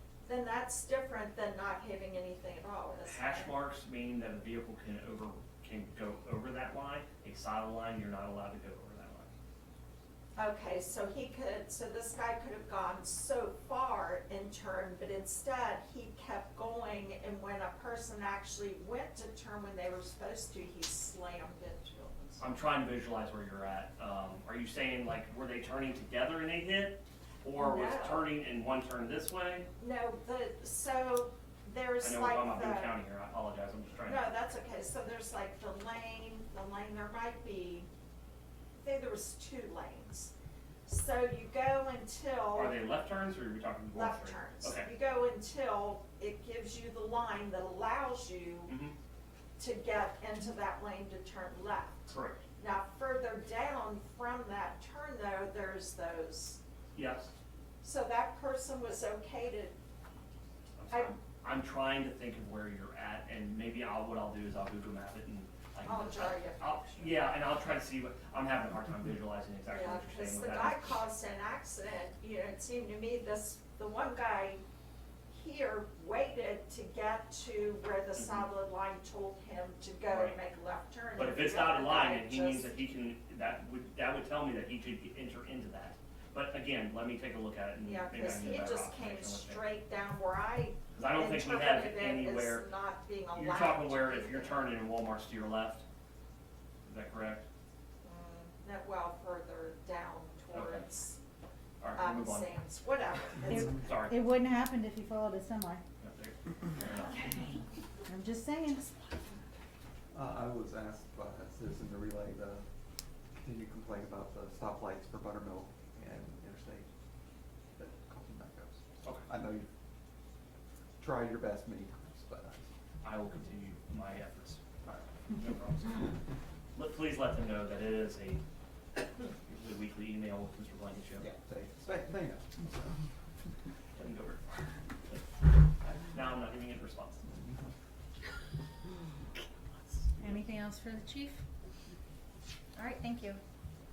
then that's different than not having anything at all, isn't it? Hash marks mean that a vehicle can over, can go over that line. A solid line, you're not allowed to go over that line. Okay, so he could, so this guy could have gone so far and turned, but instead he kept going and when a person actually went to turn when they were supposed to, he slammed into them. I'm trying to visualize where you're at. Um, are you saying like, were they turning together and they hit? Or was No. turning and one turned this way? No, the, so I there's know like we're talking the. about Boone County here, I apologize, I'm just trying No, to, that's okay, so there's like the lane, the lane, there might be, I think there was two lanes. So you go are until they left turns or are we talking going left straight? turns. Okay. You go until it gives you the line that allows you Mm-hmm, to get into that lane to turn left. correct, Now, further down from that turn though, there's those, yes. so that person was okay to, I'm I- sorry. I'm trying to think of where you're at and maybe I'll, what I'll do is I'll Google map it and I can. I'll draw you a I'll- Yeah, and I'll try to see what, I'm having a hard time visualizing exactly yeah, what you're because saying the with guy that. caused an accident, you know, it seemed to me this, the one guy here waited to get to where the solid line told him to go Mm-hmm. Right. and make a left turn. But if and the it's not other in line, guy then he means just- that he can, that would, that would tell me that he could enter into that. But again, let me take a look at it and maybe I Yeah, can get because he better just off came making a mistake. straight down where I 'Cause I don't think we have interpreted it it anywhere. as not being allowed. You're talking to where be if you're there. turning and Walmart's to your left, is that correct? Mm, That well further down Okay. towards, All right, we'll um, move on. Sam's, whatever. It's- It- Sorry. It wouldn't happen if he followed a semi. Yeah, there- I'm just saying. Uh, I was asked by a citizen to relay the, continued complaint about the stoplights for Buttermilk and Interstate that causing backups. Okay, I know you've tried your best many times, but I will continue my efforts. I, I No problem. Let- Please let them know that it is a usually weekly email with Mr. Blankenship. Yeah, they, they know. Doesn't go very far. Now I'm not giving it a response. Anything else for the chief? All right, thank you.